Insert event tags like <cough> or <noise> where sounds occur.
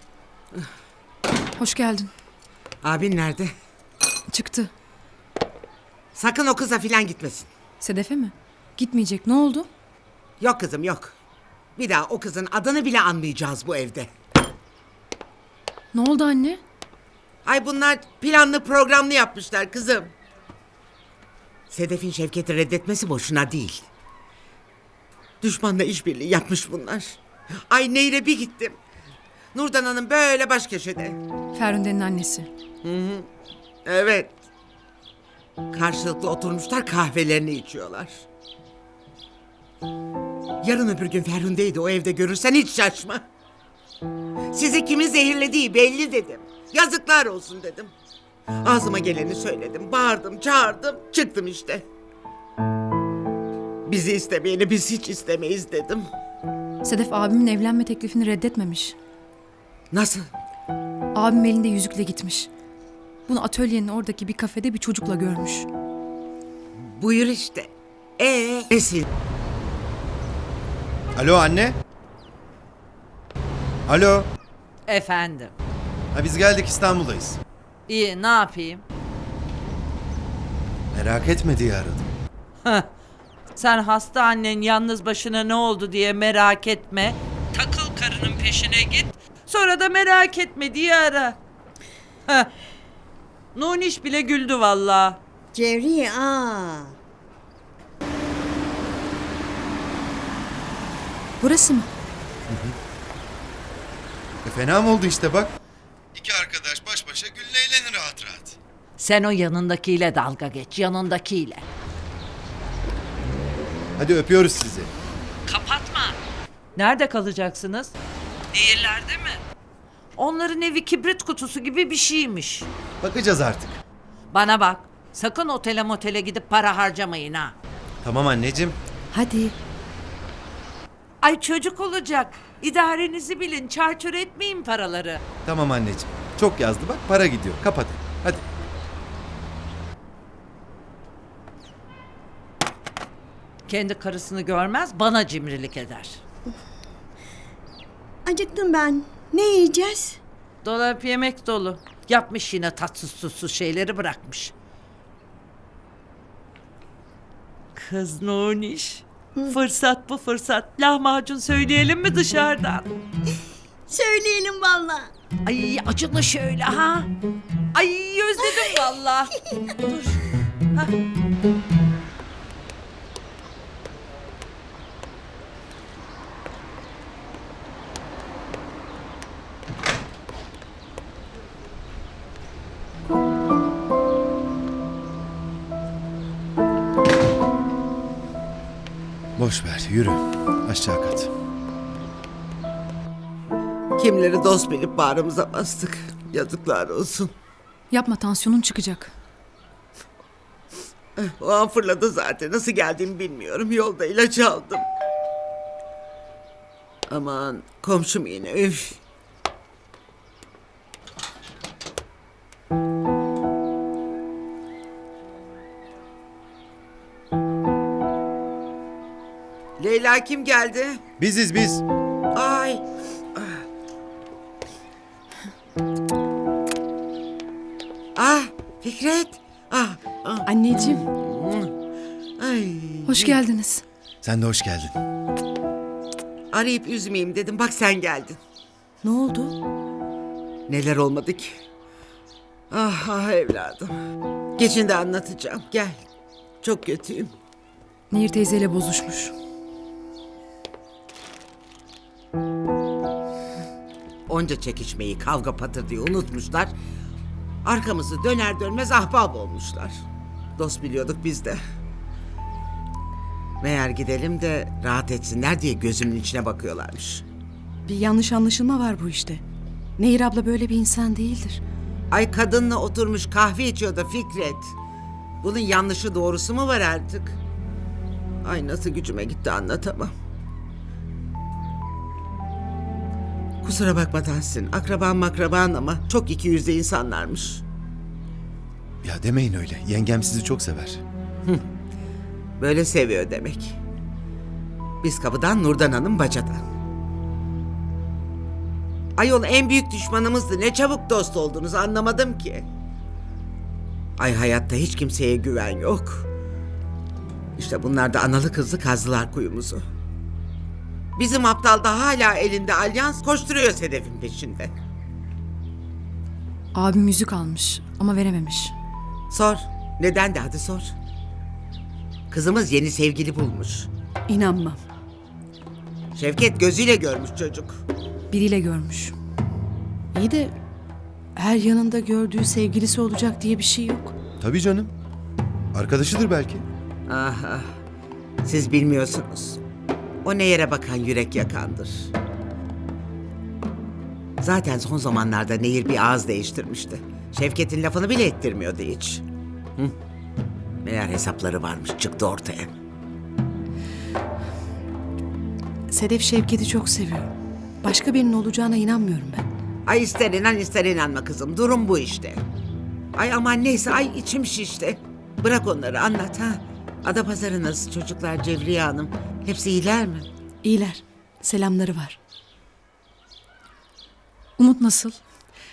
Hoş geldin. Abin nerede? Çıktı. Sakın o kıza filan gitmesin. Sedef'e mi? Gitmeyecek. Ne oldu? Yok kızım yok. Bir daha o kızın adını bile anmayacağız bu evde. Ne oldu anne? Ay bunlar planlı programlı yapmışlar kızım. Sedef'in Şevket'i reddetmesi boşuna değil. Düşmanla işbirliği yapmış bunlar. Ay neyre bir gittim. Nurdan Hanım böyle baş köşede. Ferhunde'nin annesi. Evet. Karşılıklı oturmuşlar kahvelerini içiyorlar. Yarın öbür gün Ferhunde'yi o evde görürsen hiç şaşma. Sizi kimin zehirlediği belli dedim. Yazıklar olsun dedim. Ağzıma geleni söyledim. Bağırdım, çağırdım. Çıktım işte. Bizi istemeyeni biz hiç istemeyiz dedim. Sedef abimin evlenme teklifini reddetmemiş. Nasıl? Abim elinde yüzükle gitmiş. Bunu atölyenin oradaki bir kafede bir çocukla görmüş. Buyur işte. Ee, nesin? Alo anne. Alo. Efendim. Ha biz geldik İstanbul'dayız. İyi ne yapayım? Merak etme diye aradım. Sen hasta annen yalnız başına ne oldu diye merak etme. Takıl karının peşine git. Sonra da merak etme diye ara. Heh. Nuniş bile güldü valla. Cevriye aa. Burası mı? E fena mı oldu işte bak. İki arkadaş baş başa gül eğlenir rahat rahat. Sen o yanındakiyle dalga geç yanındakiyle. Hadi öpüyoruz sizi. Kapatma. Nerede kalacaksınız? Değillerde mi? Onların evi kibrit kutusu gibi bir şeymiş. Bakacağız artık. Bana bak. Sakın otele motele gidip para harcamayın ha. Tamam anneciğim. Hadi. Ay çocuk olacak. İdarenizi bilin. Çarçur etmeyin paraları. Tamam anneciğim. Çok yazdı bak para gidiyor. Kapat. Hadi. Kendi karısını görmez bana cimrilik eder. Acıktım ben. Ne yiyeceğiz? Dolap yemek dolu. Yapmış yine tatsız tuzsuz şeyleri bırakmış. Kız Nuniş. Fırsat bu fırsat. Lahmacun söyleyelim mi dışarıdan? <laughs> Söyleyelim valla. Ay acılı şöyle ha. Ay özledim valla. <laughs> Dur. Hah. Boş ver yürü. Aşağı kat. Kimleri dost bilip bağrımıza bastık. Yazıklar olsun. Yapma tansiyonun çıkacak. O an fırladı zaten. Nasıl geldiğimi bilmiyorum. Yolda ilaç aldım. Aman komşum yine üf. Leyla kim geldi? Biziz biz. Ay. Ah Fikret. Ah, ah. Anneciğim, Ay. hoş geldiniz. Sen de hoş geldin. Arayıp üzmeyeyim dedim. Bak sen geldin. Ne oldu? Neler olmadı ki? Ah ah evladım. Geçin de anlatacağım. Gel. Çok kötüyüm. Nehir teyzeyle bozuşmuş. Onca çekişmeyi kavga patır diye unutmuşlar. Arkamızı döner dönmez ahbap olmuşlar. Dost biliyorduk biz de. Meğer gidelim de rahat etsinler diye gözümün içine bakıyorlarmış. Bir yanlış anlaşılma var bu işte. Nehir abla böyle bir insan değildir. Ay kadınla oturmuş kahve içiyor da Fikret. Bunun yanlışı doğrusu mu var artık? Ay nasıl gücüme gitti anlatamam. Kusura bakma Tahsin. Akraban makraban ama çok iki yüzlü insanlarmış. Ya demeyin öyle. Yengem sizi çok sever. Böyle seviyor demek. Biz kapıdan Nurdan Hanım bacadan. Ayol en büyük düşmanımızdı. Ne çabuk dost oldunuz anlamadım ki. Ay hayatta hiç kimseye güven yok. İşte bunlar da analı kızlı kazdılar kuyumuzu. Bizim aptal da hala elinde alyans koşturuyor Sedef'in peşinde. Abim yüzük almış ama verememiş. Sor. Neden de hadi sor. Kızımız yeni sevgili bulmuş. İnanmam. Şevket gözüyle görmüş çocuk. Biriyle görmüş. İyi de her yanında gördüğü sevgilisi olacak diye bir şey yok. Tabii canım. Arkadaşıdır belki. Ah ah. Siz bilmiyorsunuz. O ne yere bakan yürek yakandır. Zaten son zamanlarda Nehir bir ağız değiştirmişti. Şevket'in lafını bile ettirmiyordu hiç. Hı. Meğer hesapları varmış çıktı ortaya. Sedef Şevket'i çok seviyor. Başka birinin olacağına inanmıyorum ben. Ay ister inan ister inanma kızım. Durum bu işte. Ay aman neyse ay içim şişti. Bırak onları anlat ha. Adapazarı nasıl çocuklar Cevriye Hanım? Hepsi iyiler mi? İyiler. Selamları var. Umut nasıl?